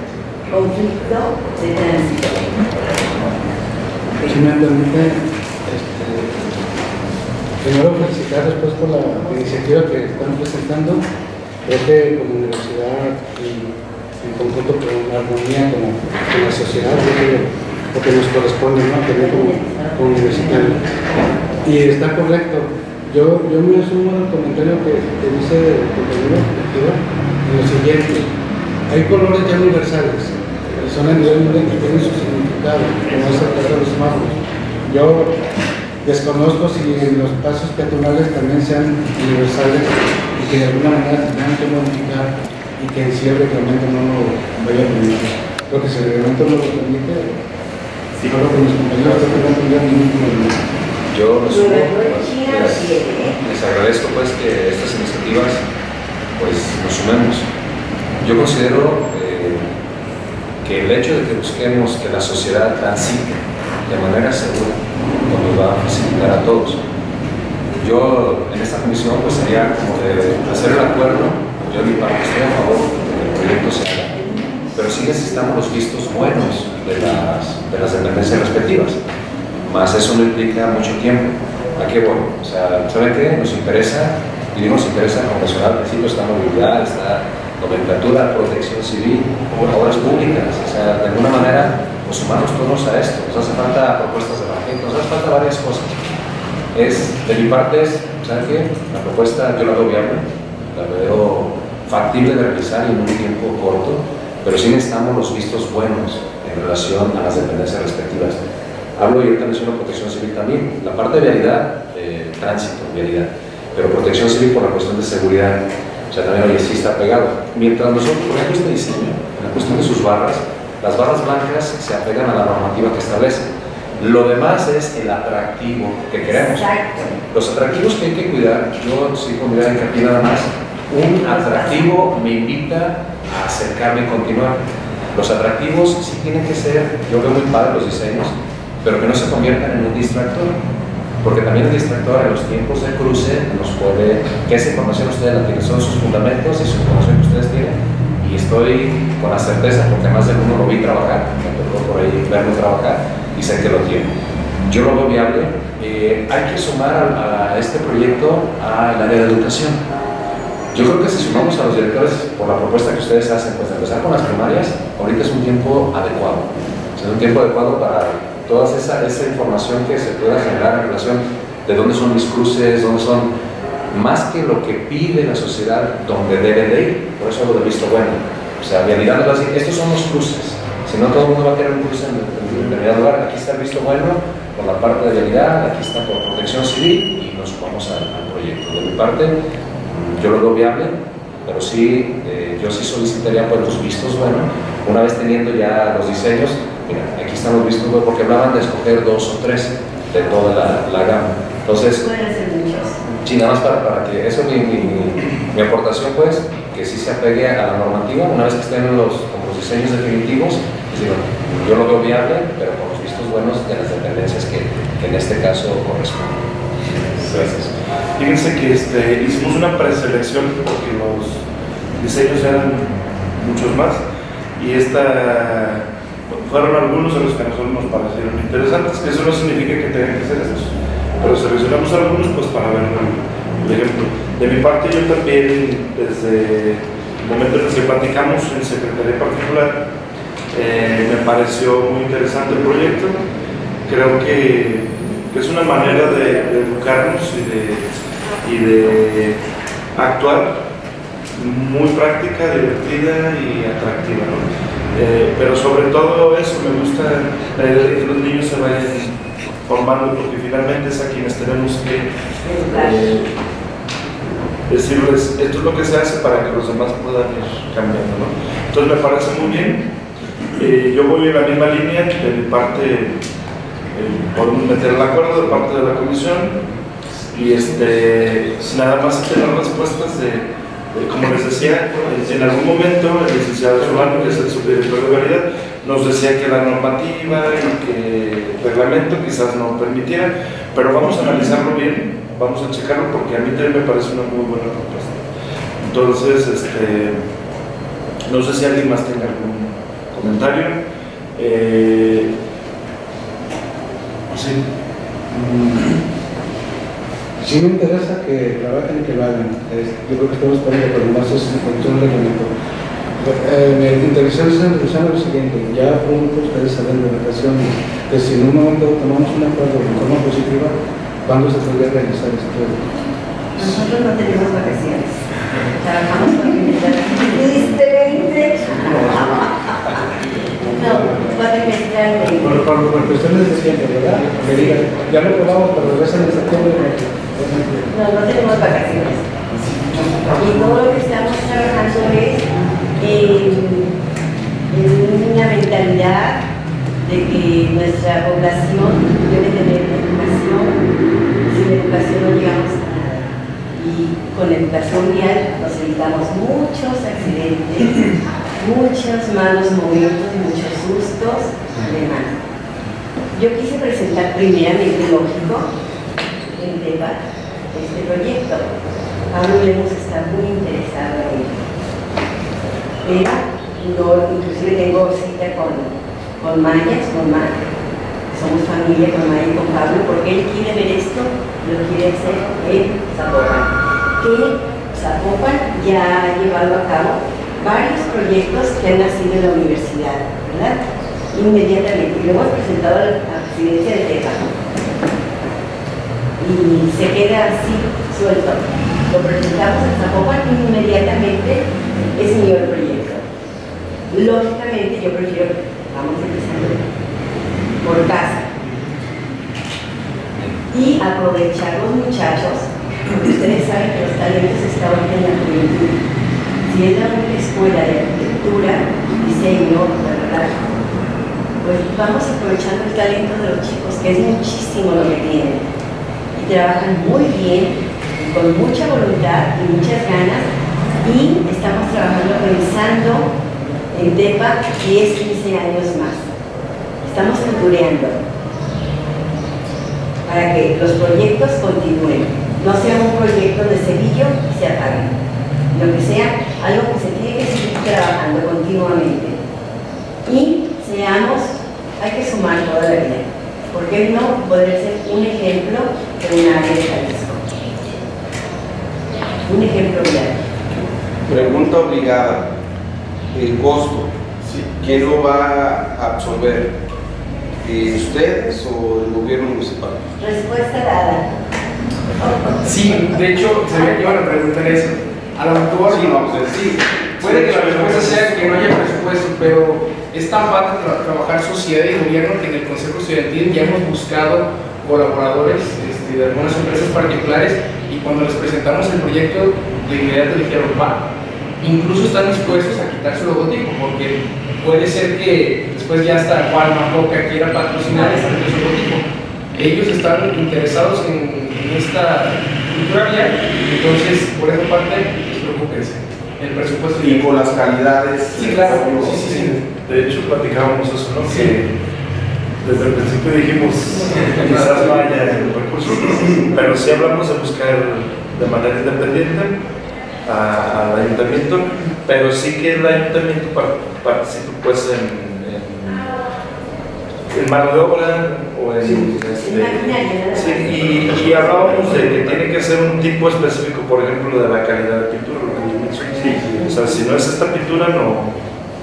conflicto de tránsito. Si me este, primero felicitar después por la iniciativa que están presentando. Creo que como universidad y en conjunto con la armonía como con la sociedad, es lo que nos corresponde, ¿no? Tener como universitario. Y está correcto. Yo, yo me sumo al comentario que, que dice el compañero en lo siguiente. Hay colores ya universales, que son a nivel mundial que tienen su significado, como es el caso de los semáforos. Yo desconozco si en los pasos peatonales también sean universales y que de alguna manera se tengan que modificar y que en sí el reglamento no lo vaya a permitir. Creo que si el reglamento no lo permite, Sí. creo que mis compañeros no tendrían ningún problema. Yo pues, les agradezco pues que estas iniciativas pues nos sumemos. Yo considero eh, que el hecho de que busquemos que la sociedad transite de manera segura pues, nos va a facilitar a todos. Yo en esta comisión pues sería como de hacer el acuerdo, yo de mi parte estoy a favor de que el proyecto se haga, pero sí necesitamos los vistos buenos de las, de las dependencias respectivas, más eso no implica mucho tiempo. ¿A qué voy? O sea, ¿saben qué? Nos interesa, nos interesa, como mencionaba al principio, está movilidad, está nomenclatura, protección civil, obras públicas, o sea, de alguna manera, pues sumarnos todos a esto, nos hace falta propuestas de la gente, nos hace falta varias cosas. Es, de mi parte, es, ¿saben qué? La propuesta yo la veo viable, la veo factible de realizar y en un tiempo corto, pero sí necesitamos los vistos buenos en relación a las dependencias respectivas. Hablo y ahorita menciono protección civil también, la parte de vialidad, eh, tránsito, vialidad, pero protección civil por la cuestión de seguridad, o sea, también oye, sí está pegado. Mientras nosotros, por ejemplo, este diseño, en la cuestión de sus barras, las barras blancas se apegan a la normativa que establece. Lo demás es el atractivo que queremos. Los atractivos que hay que cuidar, yo sí pondría en aquí nada más, un atractivo me invita a acercarme y continuar. Los atractivos sí tienen que ser, yo veo muy padre los diseños, pero que no se conviertan en un distractor. Porque también el distractor en los tiempos de cruce nos puede, que esa información ustedes la tienen, son sus fundamentos y su información que ustedes tienen. Y estoy con la certeza, porque más de uno lo vi trabajar, me tocó por ahí verlo trabajar y sé que lo tiene. Yo lo veo viable. Eh, hay que sumar a, a este proyecto al área de educación. Yo creo que si sumamos a los directores por la propuesta que ustedes hacen, pues empezar con las primarias, ahorita es un tiempo adecuado. O sea, es un tiempo adecuado para toda esa, esa información que se pueda generar en relación de dónde son mis cruces, dónde son más que lo que pide la sociedad donde debe de ir. Por eso lo de visto bueno. O sea, realidad nos va a decir, estos son los cruces. Si no, todo el mundo va a querer un cruce en determinado lugar. Aquí está el visto bueno por la parte de realidad, aquí está por protección civil y nos vamos al, al proyecto. De mi parte, mm, yo lo veo viable, pero sí, eh, yo sí solicitaría pues los vistos bueno, una vez teniendo ya los diseños, mira, aquí están los vistos bueno, porque hablaban de escoger dos o tres de toda la, la gama. Entonces. Sí, nada más para, para que eso es mi, mi- mi aportación, pues, que sí se apegue a la normativa una vez que estén los, con los diseños definitivos. Es decir, yo lo veo viable, pero con los vistos buenos de las dependencias que, que en este caso corresponden. Gracias. Fíjense que este, hicimos una preselección porque los diseños eran muchos más y esta fueron algunos de los que a nosotros nos parecieron interesantes, que eso no significa que tengan que ser estos, pero seleccionamos algunos pues para ver el ejemplo. De mi parte yo también desde el momento en el que platicamos en Secretaría Particular eh, me pareció muy interesante el proyecto, creo que es una manera de, de educarnos y de, y de actuar muy práctica, divertida y atractiva. ¿no? Eh, pero sobre todo eso, me gusta la idea de que los niños se vayan formando porque finalmente es a quienes tenemos que eh, decirles esto es lo que se hace para que los demás puedan ir cambiando. ¿no? Entonces me parece muy bien. Eh, yo voy en la misma línea, de mi parte eh, podemos meter el acuerdo de parte de la comisión y este, nada más tener respuestas de, de, como les decía, en algún momento el licenciado Solano, que es el subdirector de calidad, nos decía que la normativa y que el reglamento quizás no permitiera, pero vamos a analizarlo bien, vamos a checarlo porque a mí también me parece una muy buena propuesta. Entonces, este, no sé si alguien más tenga algún comentario. Eh, sí. Sí me interesa que trabajen y que lo hagan. Yo creo que estamos poniendo es en control del reglamento. Eh, me interesa revisar lo siguiente. Ya pronto ustedes salen de vacaciones. Que si en un momento tomamos un acuerdo de forma positiva, ¿cuándo se podría realizar esto? Nosotros no tenemos vacaciones. Trabajamos con ¿Viste 20? No, cuatrimestralmente. Por, por, por cuestiones de tiempo, ¿verdad? Que digan, ya lo probamos, pero regresan en septiembre. No, no tenemos vacaciones. Y todo lo que estamos trabajando es en, una mentalidad de que nuestra población debe tener educación. Sin educación no llegamos a nada. Y con la educación vial nos evitamos muchos accidentes, muchos malos momentos y muchos sustos y demás. Yo quise presentar primeramente, lógico, debate este proyecto. Pablo Lemos está muy interesado en ello. Pero yo inclusive tengo cita con, con Mayas, con Mar, somos familia con Maya y con Pablo, porque él quiere ver esto, lo quiere hacer en Zapopan. Que Zapopan ya ha llevado a cabo varios proyectos que han nacido en la universidad, ¿verdad? Inmediatamente. Y lo hemos presentado a la presidencia de Tepa y se queda así suelto. Lo presentamos en Zapopan y inmediatamente es mío el proyecto. Lógicamente yo prefiero, vamos empezando por casa. Y aprovechar los muchachos, porque ustedes saben que los talentos están en la juventud. Si es la única escuela de arquitectura, diseño, ¿verdad? pues vamos aprovechando el talento de los chicos, que es muchísimo lo que tienen trabajan muy bien, con mucha voluntad y muchas ganas y estamos trabajando pensando en DEPA 10, 15 años más. Estamos futureando para que los proyectos continúen, no sea un proyecto de cerillo y se apague, lo que sea algo que se tiene que seguir trabajando continuamente y seamos, hay que sumar toda la vida. ¿Por qué no poder ser un ejemplo de un área de Jalisco? Un ejemplo real. Pregunta obligada. El costo. ¿Quién lo va a absorber? ¿Eh, ¿Ustedes o el gobierno municipal? Respuesta dada. Sí, de hecho, sabía que iban a preguntar eso. A lo mejor, Sí, no, pues sí. puede que la respuesta sea que no haya presupuesto, pero es tan fácil tra- trabajar sociedad y gobierno que en el Consejo Estudiantil ya hemos buscado colaboradores este, de algunas empresas particulares y cuando les presentamos el proyecto, de inmediato dijeron, va. Incluso están dispuestos a quitar su logotipo, porque puede ser que después ya hasta Walmart, Coca quiera patrocinar su logotipo. Ellos están interesados en, en esta cultura vial, entonces por esa parte, despreocúpense. El presupuesto Y con las calidades. Sí, claro, del sí, sí, sí. De hecho, platicábamos eso, ¿no? Sí. Que desde el principio dijimos, quizás no haya el recurso, pero sí hablamos de buscar de manera independiente a- al ayuntamiento, pero sí que el ayuntamiento par- participe pues en, en, en mano de obra o en... este, y, y hablábamos de que tiene que ser un tipo específico, por ejemplo, de la calidad de pintura, mencionas. O sea, si no es esta pintura, no,